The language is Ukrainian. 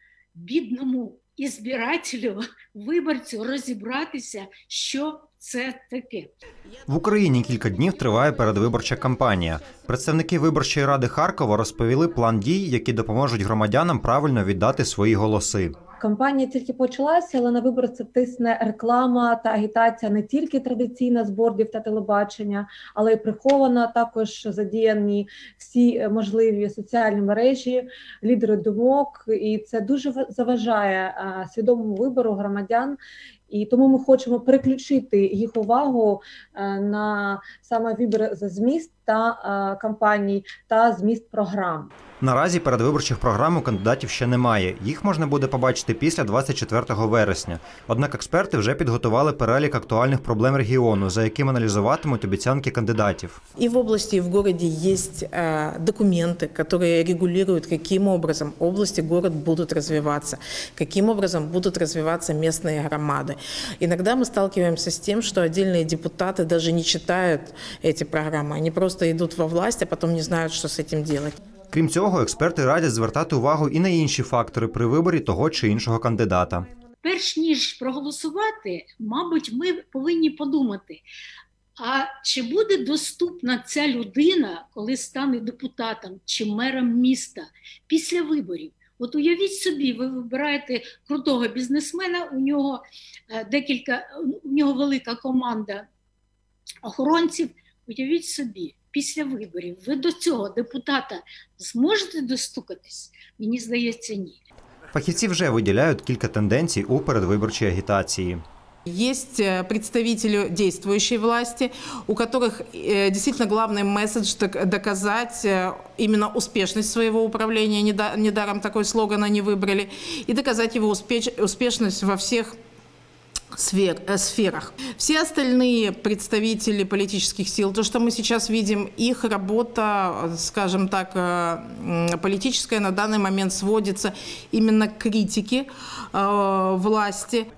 бідному і збирателю, виборцю розібратися, що це таке. В Україні кілька днів триває передвиборча кампанія. Представники виборчої ради Харкова розповіли план дій, які допоможуть громадянам правильно віддати свої голоси. Кампанія тільки почалася, але на виборців тисне реклама та агітація не тільки традиційна з бордів та телебачення, але й прихована. Також задіяні всі е, можливі соціальні мережі, лідери думок, і це дуже ва- заважає е, свідомому вибору громадян. І тому ми хочемо переключити їх увагу е, на саме вибір за зміст та е, кампаній та зміст програм. Наразі передвиборчих програм у кандидатів ще немає. Їх можна буде побачити після 24 вересня. Однак експерти вже підготували перелік актуальних проблем регіону, за яким аналізуватимуть обіцянки кандидатів. І в області, і в місті є е, документи, які регулюють, яким образом області, город будуть розвиватися, яким образом будуть розвиватися місцеві громади. Іноді ми сталкиваємося з тим, що отдельные депутати навіть не читають ці програми, вони просто идут во власть, а потом не знают, что с этим делать. Крім цього, експерти радять звертати увагу і на інші фактори при виборі того чи іншого кандидата. Перш ніж проголосувати, мабуть, ми повинні подумати, а чи буде доступна ця людина, коли стане депутатом чи мером міста після виборів? От уявіть собі, ви вибираєте крутого бізнесмена, у нього е, декілька, у нього велика команда охоронців. Уявіть собі, після виборів ви до цього депутата зможете достукатись? Мені здається, ні. Фахівці вже виділяють кілька тенденцій у передвиборчій агітації. Есть е, представители действующей власти, у которых е, действительно главный месседж доказать е, именно успешность своего управления, недаром такой слоган они выбрали, и доказать его успешность во всех сфер, э, сферах. Все остальные представители политических сил, то, что мы сейчас видим, их работа, скажем так, э, политическая на данный момент сводится именно к критике э, власти.